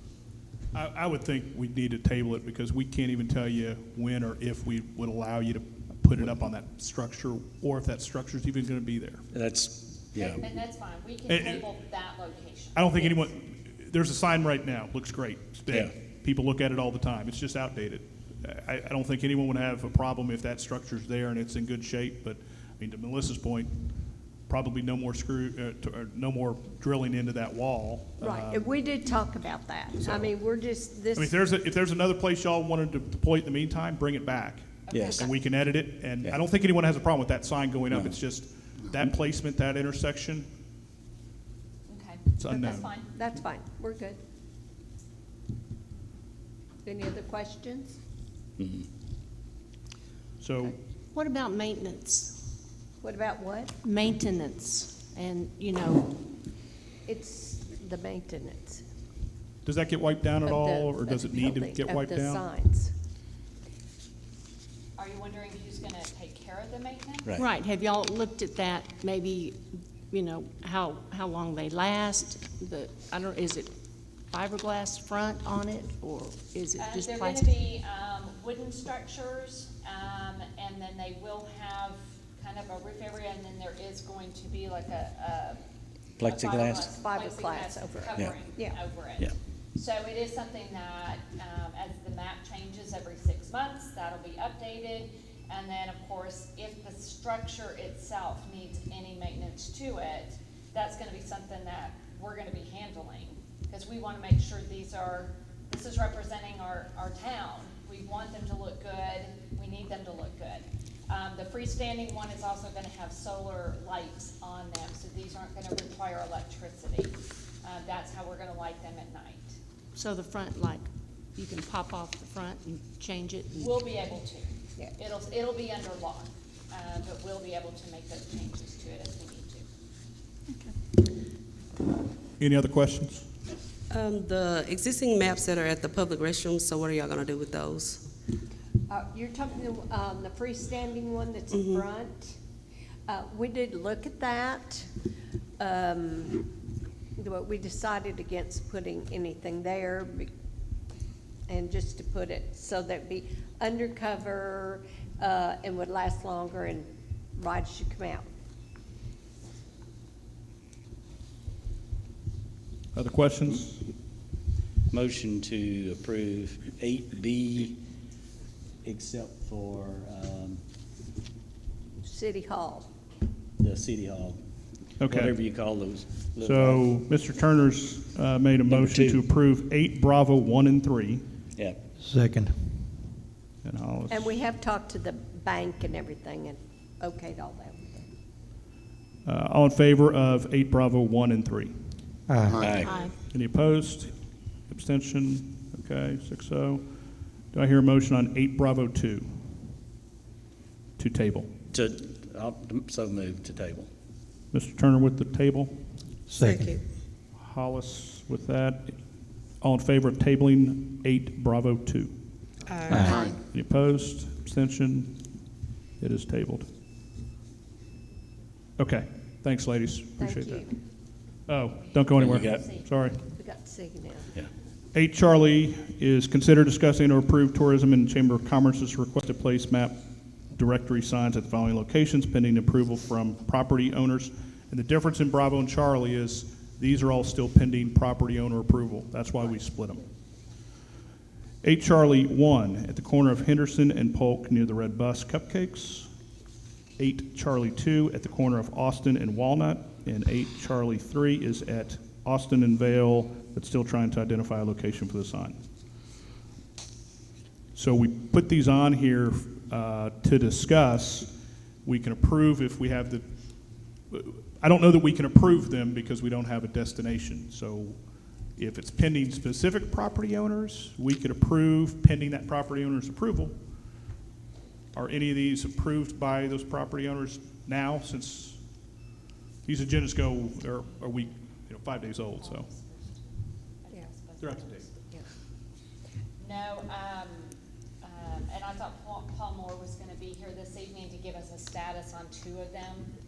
I, I would think we need to table it because we can't even tell you when or if we would allow you to put it up on that structure or if that structure's even gonna be there. That's, yeah, And that's fine, we can Eh, eh. table that location. I don't think anyone, there's a sign right now, looks great, it's big. Yeah. People look at it all the time, it's just outdated. I, I don't think anyone would have a problem if that structure's there and it's in good shape, but, I mean, to Melissa's point, probably no more screw, uh, to- or no more drilling into that wall. Right, and we did talk about that. I mean, we're just, this. Um, I mean, if there's, a- if there's another place y'all wanted to deploy it in the meantime, bring it back. Yes. And we can edit it, and I Yeah. don't think anyone has a problem with that sign going up, No. it's just that placement, that intersection, Okay, it's unknown. that's fine. That's fine, we're good. Any other questions? So, What about maintenance? What about what? Maintenance and, you know, It's the maintenance does that get wiped down of at the. all, or of does the it need to building, get of wiped the down? signs. Are you wondering who's gonna take care of the maintenance? right. right, have y'all looked at that, maybe, you know, how, how long they last? The, I don't, is it fiberglass front on it, or is it Uh, just They're gonna plastic? be, um, wooden structures, um, and then they will have kind of a roof area, and then there is going to be like a, a. a Plexiglass. Fiberglass plexiglass over it. Yeah. Covering Yeah. over it. Yeah. So it is something that, um, as the map changes every six months, that'll be updated. And then, of course, if the structure itself needs any maintenance to it, that's gonna be something that we're gonna be handling. Because we wanna make sure these are, this is representing our, our town. We want them to look good, we need them to look good. Um, the freestanding one is also gonna have solar lights on them, so these aren't gonna require electricity. Uh, that's how we're gonna light them at night. So the front, like, you can pop off the front and change it? and- We'll be able to. Yeah. It'll, it'll be under lock, uh, but we'll be able to make those changes to it as we need to. any other questions? Um, the existing maps that are at the public restrooms, so what are y'all gonna do with those? Uh, You're talking, um, the freestanding one that's in front? Uh, we did look at that, um, but we decided against putting anything there be- and just to put it so that it'd be undercover, uh, and would last longer and rides should come out. Other questions? Motion to approve eight B, except for um, City Hall. the city hall. Okay. Whatever you call those. little- So, Mr. Turner's, uh, made a motion to two. approve eight Bravo one and three, Yeah, Second. and I'll. And we have talked to the bank and everything and okayed all that with them. Uh, all in favor of eight Bravo one and three? Aye. aye. Aye. Any opposed? Abstention? Okay, six oh. Do I hear a motion on eight Bravo two? To table. To, I'll, so move to table. Mr. Turner with the table, Second. Hollis with that. All in favor of tabling eight Bravo two? Any opposed? Abstention? It is tabled. Okay, thanks, ladies. Appreciate Thank that. Oh, don't go anywhere. got- Sorry. We got to see you now. Yeah. Eight Charlie is consider discussing or approve tourism and Chamber of Commerce's requested place map directory signs at the following locations pending approval from property owners. And the difference in Bravo and Charlie is these are all still pending property owner approval. That's why we split them. Eight Charlie one at the corner of Henderson and Polk near the Red Bus Cupcakes. Eight Charlie two at the corner of Austin and Walnut. And eight Charlie three is at Austin and Vale, but still trying to identify a location for the sign. So we put these on here uh, to discuss. We can approve if we have the, I don't know that we can approve them because we don't have a destination. So if it's pending specific property owners, we could approve pending that property owner's approval. Are any of these approved by those property owners now since these agendas go, are are we, you know, five days old, so Yeah. they're up to date. No, um, um, and I thought Paul, Paul Moore was gonna be here this evening to give us a status on two of them.